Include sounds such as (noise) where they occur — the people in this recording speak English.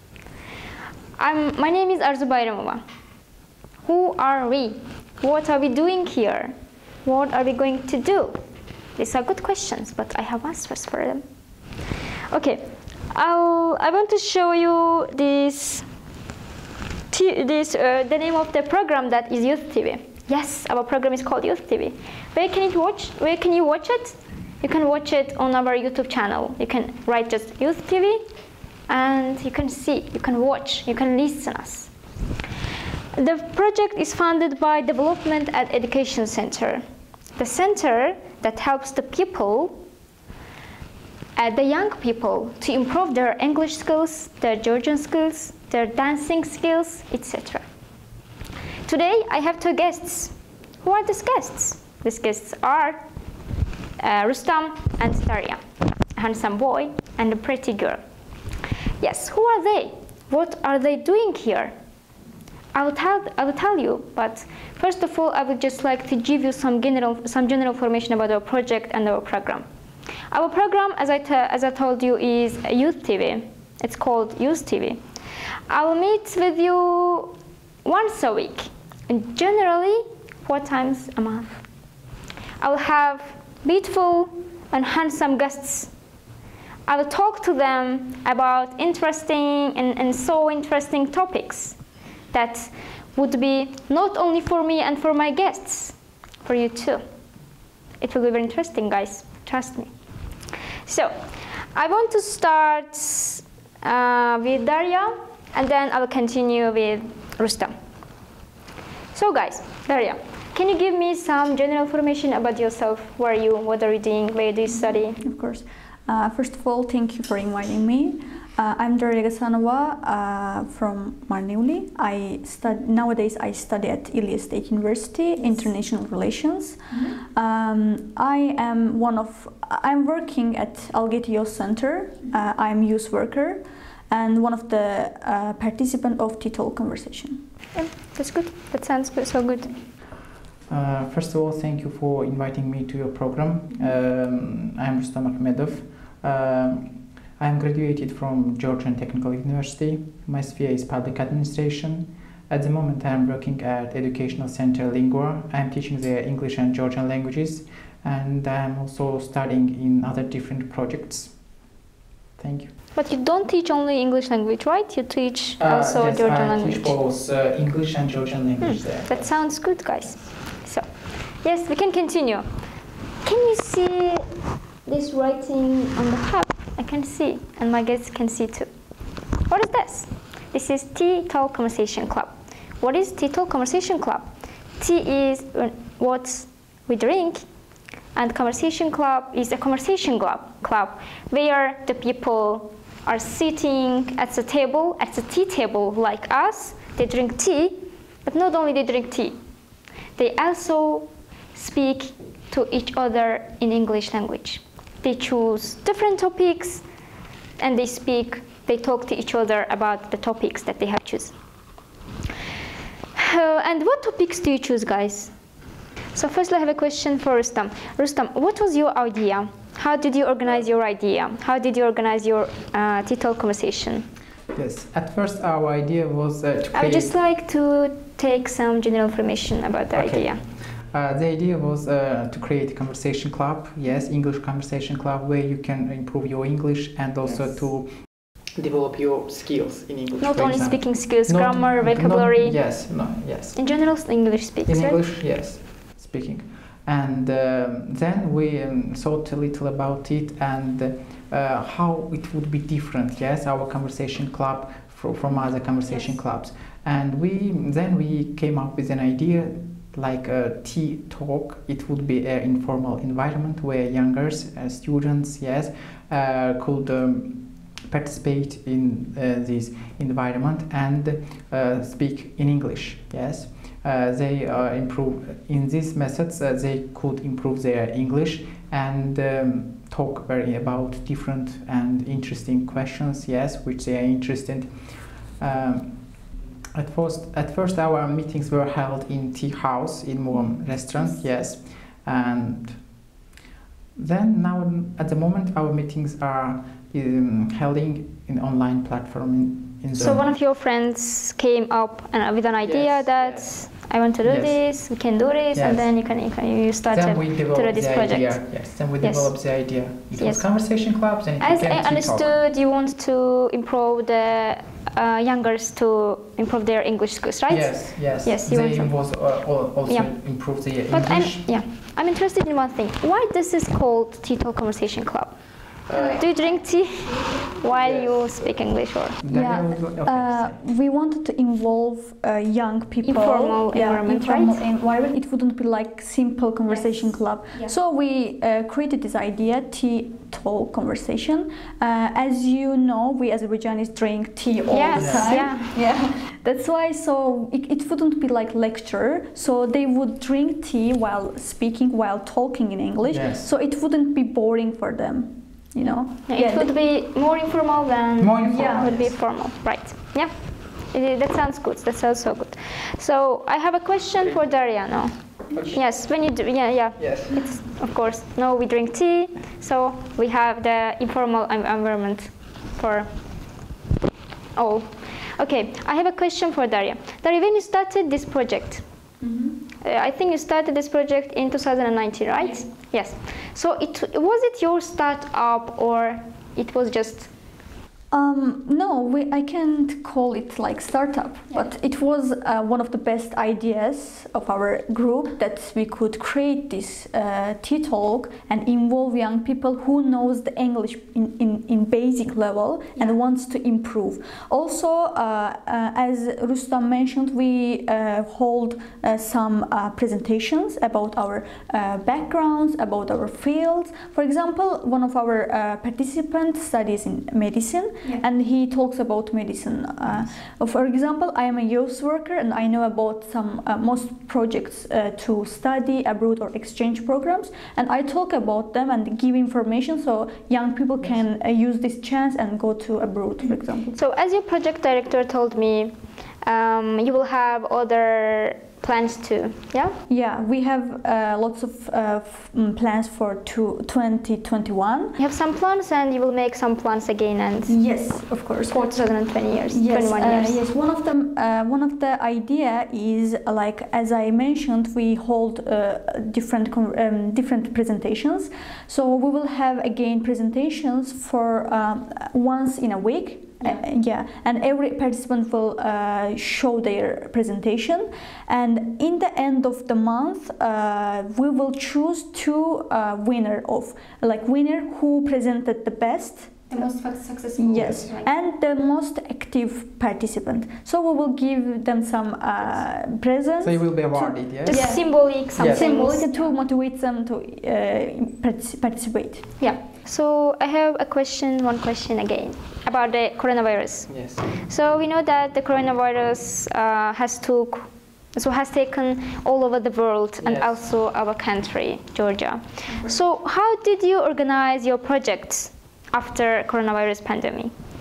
I'm, my name is Arzu Bayramova. Who are we? What are we doing here? What are we going to do? These are good questions, but I have answers for them. Okay, I'll, I want to show you this, this uh, the name of the program that is Youth TV. Yes, our program is called Youth TV. Where can watch? Where can you watch it? You can watch it on our YouTube channel. You can write just Youth TV, and you can see, you can watch, you can listen us. The project is funded by Development and Education Center. The center that helps the people, uh, the young people, to improve their English skills, their Georgian skills, their dancing skills, etc. Today I have two guests. Who are these guests? These guests are uh, Rustam and Daria, a handsome boy and a pretty girl. Yes, who are they? What are they doing here? I will tell I will tell you, but first of all, I would just like to give you some general some general information about our project and our program. Our program, as I as I told you, is Youth TV. It's called Youth TV. I will meet with you once a week, and generally four times a month. I will have beautiful and handsome guests. I will talk to them about interesting and, and so interesting topics that would be not only for me and for my guests, for you too. It will be very interesting, guys. Trust me. So, I want to start uh, with Daria, and then I will continue with Rustam. So, guys, Daria, can you give me some general information about yourself? Where are you? What are you doing? Where do you study? Of course. Uh, first of all, thank you for inviting me. Uh, I'm Daria Gasanova uh, from Marneuli. I stud- nowadays I study at Ilia State University, International Relations. Mm-hmm. Um, I am one of I'm working at Algeti Youth Center. Uh, I'm youth worker and one of the uh, participant of Tea Talk conversation. Yeah, that's good. That sounds good, so good. Uh, first of all, thank you for inviting me to your program. Um, I'm Rustam Akhmedov. Um, I am graduated from Georgian Technical University. My sphere is public administration. At the moment, I am working at Educational Center Lingua. I am teaching the English and Georgian languages, and I am also studying in other different projects. Thank you. But you don't teach only English language, right? You teach also uh, yes, Georgian I language. teach both uh, English and Georgian language Hmm, there. That sounds good, guys. Yes, we can continue. Can you see this writing on the cup? I can see, and my guests can see too. What is this? This is Tea Talk Conversation Club. What is Tea Talk Conversation Club? Tea is what we drink, and Conversation Club is a conversation club, club where the people are sitting at the table, at the tea table like us. They drink tea, but not only they drink tea, they also speak to each other in English language. They choose different topics and they speak, they talk to each other about the topics that they have chosen. Uh, and what topics do you choose, guys? So first I have a question for Rustam. Rustam, what was your idea? How did you organize your idea? How did you organize your uh, title conversation? Yes, at first our idea was uh, to I would just like to take some general information about the Okay. idea. Uh, the idea was uh, to create a conversation club, yes, English conversation club, where you can improve your English and also Yes. to develop your skills in English. Not only example. speaking skills, Not- grammar, not- vocabulary. yes, no, yes. In general, English speaks, In right? English, yes, speaking. And um, then we um, thought a little about it and uh, how it would be different, yes, our conversation club fro- from other conversation Yes. clubs. And we then we came up with an idea like a tea talk. It would be an informal environment where youngers, uh, students, yes, uh, could um, participate in uh, this environment and uh, speak in English. Yes, uh, they improve in these methods. They could improve their English and um, talk very about different and interesting questions. Yes, which they are interested. Um, at first, at first, our meetings were held in tea house in Muam restaurant. Yes, and then now at the moment our meetings are um, holding in online platform in, in So one of your friends came up and with an idea Yes, that yes. I want to do Yes. this, we can do this, and then you can, you can you started then we to do this project. idea. Yes, then we Yes. developed the idea. It Yes. was conversation clubs and As I understood, you want to improve the uh, youngers to improve their English skills, right? Yes, yes. Yes, you they want to- uh, also Yeah. improve the But I'm English. yeah, I'm interested in one thing. Why this is called Tea Talk Conversation Club? Uh, Do you drink tea while Yes. you speak English or? Then Yeah, okay, Uh, we wanted to involve uh, young people. Informal yeah, environment, informal right? environment. It wouldn't be like simple conversation Yes. club. Yeah. So we uh, created this idea, tea talk conversation. Uh, as you know, we as Azerbaijanis drink tea all Yes, the time. yeah. (laughs) Yeah, that's why. So it, it wouldn't be like lecture. So they would drink tea while speaking, while talking in English. Yes. So it wouldn't be boring for them. You know. Yeah, it would be more informal than More informal, yeah, it would be formal, right? Yeah, It- that sounds good. That sounds so good. So I have a question for Daria now. Yes, when you do, yeah, yeah. Yes. It's of course. No, we drink tea, so we have the informal environment for all. Okay, I have a question for Daria. Daria, when you started this project, uh, I think you started this project in 2019, right? Yes. So it was it your startup or it was just Um, no, we, I can't call it like startup, but it was uh, one of the best ideas of our group that we could create this uh, tea talk and involve young people who knows the English in, in, in basic level and wants to improve. Also, uh, uh, as Rustam mentioned, we uh, hold uh, some uh, presentations about our uh, backgrounds, about our fields. For example, one of our uh, participants studies in medicine and he talks about medicine. Uh, for example, I am a youth worker and I know about some uh, most projects uh, to study abroad or exchange programs, and I talk about them and give information so young people can uh, use this chance and go to abroad, for example. so as your project director told me, um, you will have other plans too. Yeah. Yeah, we have uh, lots of uh, mm, plans for two, 2021. You have some plans and you will make some plans again and Yes, of course. for 2020 years, Yes, 21 uh, years. yes. One of them, uh, one of the idea is like as I mentioned, we hold uh, different um, different presentations. So we will have again presentations for um, once in a week. Uh, yeah, and every participant will uh, show their presentation, and in the end of the month, uh, we will choose two uh, winner of like winner who presented the best The most successful. Yes, and the most active participant. So we will give them some uh, presents. So you will be awarded, yes? Just Yeah. symbolic something. symbolic to motivate them to uh, partic- participate. Yeah. So I have a question, one question again about the coronavirus. Yes. So we know that the coronavirus uh, has took, so has taken all over the world and Yes. also our country, Georgia. So how did you organize your projects after coronavirus pandemic?